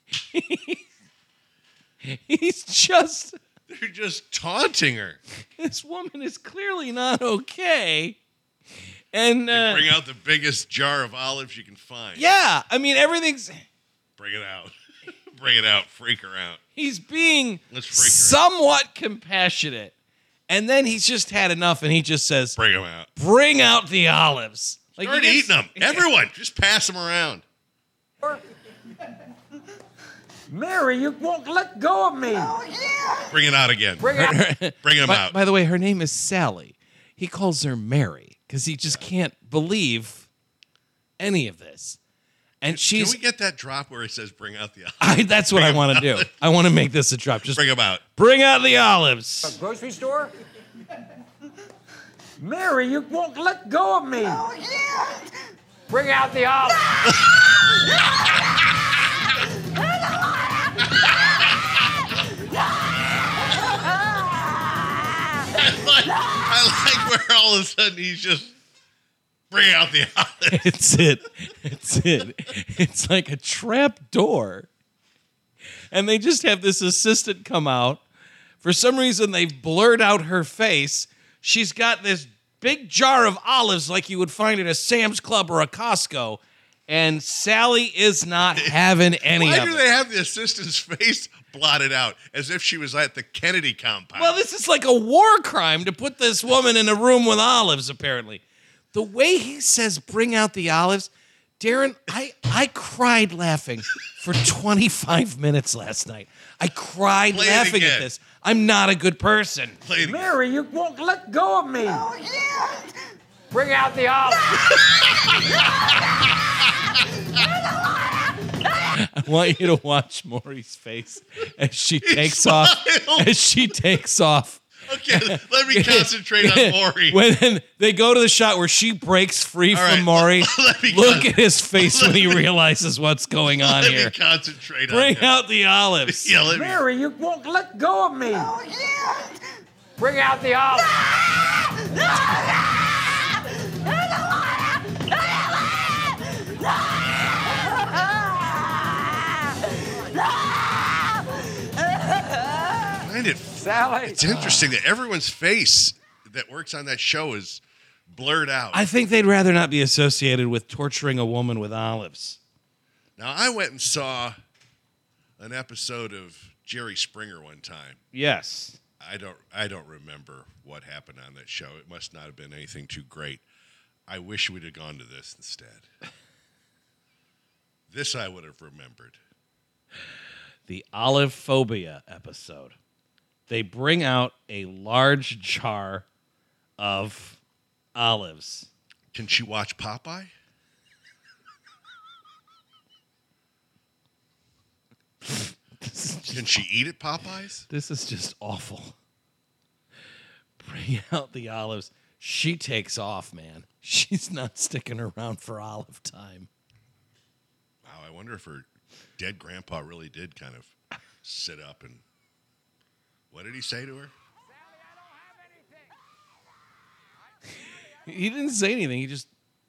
he's just They're just taunting her. this woman is clearly not okay. And uh, Bring out the biggest jar of olives you can find. yeah, I mean everything's Bring it out. Bring it out. Freak her out. he's being Let's freak her out. somewhat compassionate. And then he's just had enough and he just says, Bring them out. Bring out the olives. Like, Start you eating them. just- Everyone, just pass them around. Mary, you won't let go of me. Bring it out again. Bring it Bring them by, out. by the way, her name is Sally. He calls her Mary because he just can't believe any of this. And she's Can we get that drop where it says "Bring out the olives"? I, that's what I want to do. I want to make this a drop. Just Bring them out. bring out the olives. A grocery store? Mary, you won't let go of me. Bring out the olives. I like, I like where all of a sudden he's just bring out the olives. It's it. It's it. It's like a trap door. And they just have this assistant come out. For some reason, they've blurred out her face. She's got this big jar of olives like you would find at a Sam's Club or a Costco. And Sally is not having any Why of do it. they have the assistant's face blotted out as if she was at the Kennedy compound? Well, this is like a war crime to put this woman in a room with olives, apparently. The way he says, bring out the olives, Darren, I, I cried laughing for 25 minutes last night. I cried Play it laughing at again. this. I'm not a good person. Play it again. Mary, you won't let go of me. Bring out the olives. I want you to watch Maury's face as she takes off smiles. as she takes off Okay, let me concentrate on Maury. when they go to the shot where she breaks free All from right, Maury, let me look con- at his face when he let me- realizes what's going on Let here. me concentrate Bring on out the olives. Yeah, let me- Mary, you won't let go of me. Oh, yeah. Bring out the olive. I find it. Sally. It's interesting that everyone's face that works on that show is blurred out. I think they'd rather not be associated with torturing a woman with olives. Now I went and saw an episode of Jerry Springer one time. Yes. I don't I don't remember what happened on that show. It must not have been anything too great. I wish we'd have gone to this instead. this I would have remembered. the olive phobia episode. They bring out a large jar of olives. Can she watch Popeye? Can she eat at Popeyes? This is just awful. Bring out the olives. She takes off, man. She's not sticking around for olive time. Wow, I wonder if her dead grandpa really did kind of sit up and what did he say to her? He didn't say anything. He just